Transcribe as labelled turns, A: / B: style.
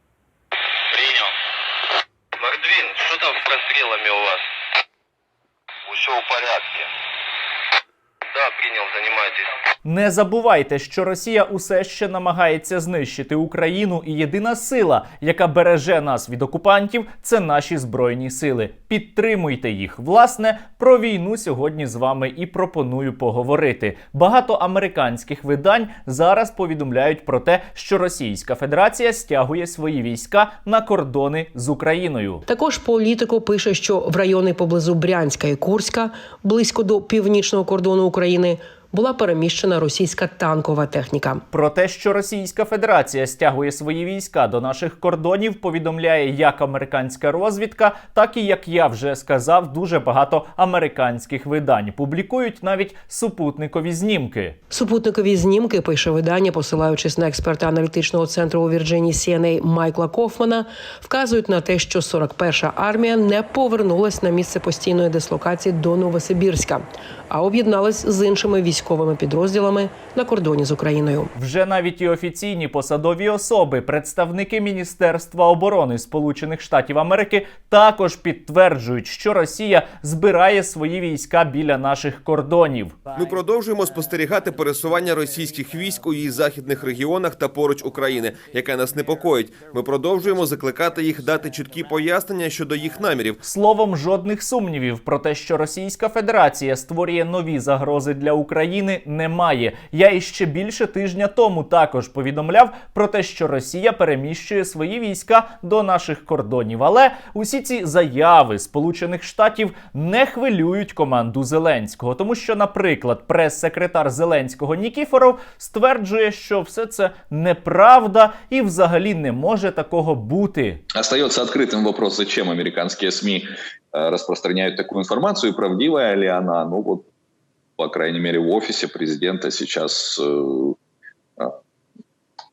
A: Принял. Мордвин, что там с прострелами у вас? Все в порядке. Да, принял, занимайтесь.
B: Не забувайте, що Росія усе ще намагається знищити Україну, і єдина сила, яка береже нас від окупантів, це наші збройні сили. Підтримуйте їх. Власне, про війну сьогодні з вами і пропоную поговорити. Багато американських видань зараз повідомляють про те, що Російська Федерація стягує свої війська на кордони з Україною.
C: Також політико пише, що в райони поблизу Брянська і Курська, близько до північного кордону України, була переміщена російська танкова техніка.
B: Про те, що Російська Федерація стягує свої війська до наших кордонів, повідомляє як американська розвідка, так і як я вже сказав, дуже багато американських видань публікують навіть супутникові знімки.
C: Супутникові знімки пише видання, посилаючись на експерта аналітичного центру у Вірджинії CNA Майкла Кофмана, вказують на те, що 41-ша армія не повернулась на місце постійної дислокації до Новосибірська, а об'єдналась з іншими військовими підрозділами на кордоні з Україною.
B: Вже навіть і офіційні посадові особи, представники Міністерства оборони Сполучених Штатів Америки, також підтверджують, що Росія збирає свої війська біля наших кордонів.
D: Ми продовжуємо спостерігати пересування російських військ у її західних регіонах та поруч України, яке нас непокоїть. Ми продовжуємо закликати їх дати чіткі пояснення щодо їх намірів.
B: Словом, жодних сумнівів про те, що Російська Федерація створює нові загрози для України, України немає. Я іще більше тижня тому також повідомляв про те, що Росія переміщує свої війська до наших кордонів. Але усі ці заяви Сполучених Штатів не хвилюють команду Зеленського, тому що, наприклад, прес-секретар Зеленського Нікіфоров стверджує, що все це неправда і взагалі не може такого бути.
E: Остається відкритим вопрос, зачем американські СМІ э, розпространяють таку інформацію, правдива ли вона? Ну вот по крайней мере, в офисе президента сейчас, э, э,